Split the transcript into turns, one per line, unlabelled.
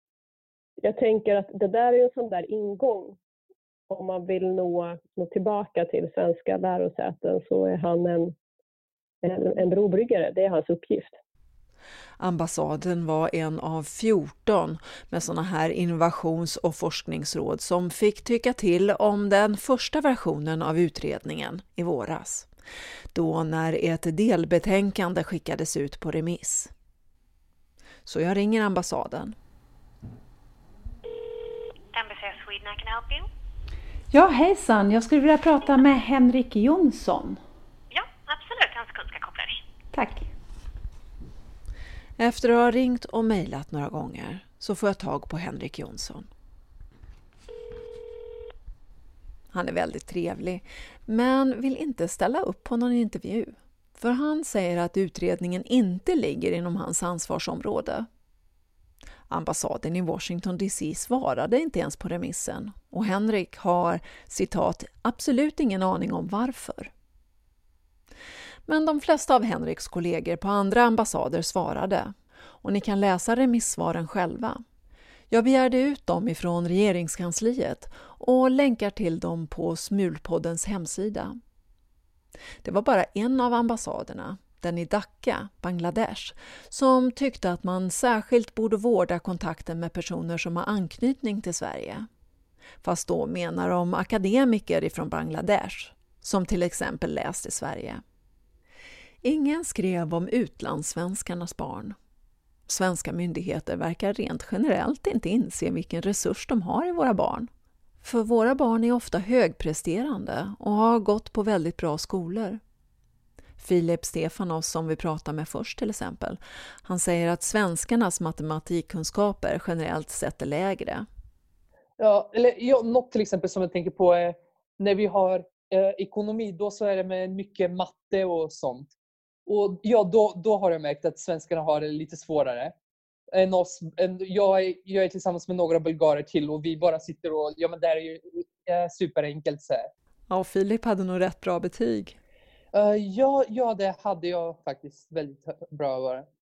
jag tänker att det där är en sån där ingång om man vill nå, nå tillbaka till svenska lärosäten så är han en, en, en brobryggare. Det är hans uppgift.
Ambassaden var en av 14 med sådana här innovations och forskningsråd som fick tycka till om den första versionen av utredningen i våras. Då när ett delbetänkande skickades ut på remiss. Så jag ringer ambassaden.
Embassy of Sweden, I can help you.
Ja, hejsan. Jag skulle vilja prata med Henrik Jonsson.
Ja, absolut. En sekund ska koppla dig.
Tack.
Efter att ha ringt och mejlat några gånger så får jag tag på Henrik Jonsson. Han är väldigt trevlig, men vill inte ställa upp på någon intervju. För han säger att utredningen inte ligger inom hans ansvarsområde. Ambassaden i Washington DC svarade inte ens på remissen och Henrik har citat ”absolut ingen aning om varför”. Men de flesta av Henriks kollegor på andra ambassader svarade och ni kan läsa remissvaren själva. Jag begärde ut dem ifrån regeringskansliet och länkar till dem på Smulpoddens hemsida. Det var bara en av ambassaderna, den i Dhaka, Bangladesh, som tyckte att man särskilt borde vårda kontakten med personer som har anknytning till Sverige. Fast då menar de akademiker ifrån Bangladesh, som till exempel läst i Sverige. Ingen skrev om utlandssvenskarnas barn. Svenska myndigheter verkar rent generellt inte inse vilken resurs de har i våra barn. För våra barn är ofta högpresterande och har gått på väldigt bra skolor. Filip Stefanos som vi pratade med först till exempel. Han säger att svenskarnas matematikkunskaper generellt sett är lägre.
Ja, eller ja, något till exempel som jag tänker på är när vi har eh, ekonomi, då så är det med mycket matte och sånt. Och ja, då, då har jag märkt att svenskarna har det lite svårare. Än oss, jag, är, jag är tillsammans med några bulgarer till och vi bara sitter och, ja men det här är ju eh, superenkelt så här.
Ja, och Filip hade nog rätt bra betyg.
Uh, ja, ja, det hade jag faktiskt väldigt bra var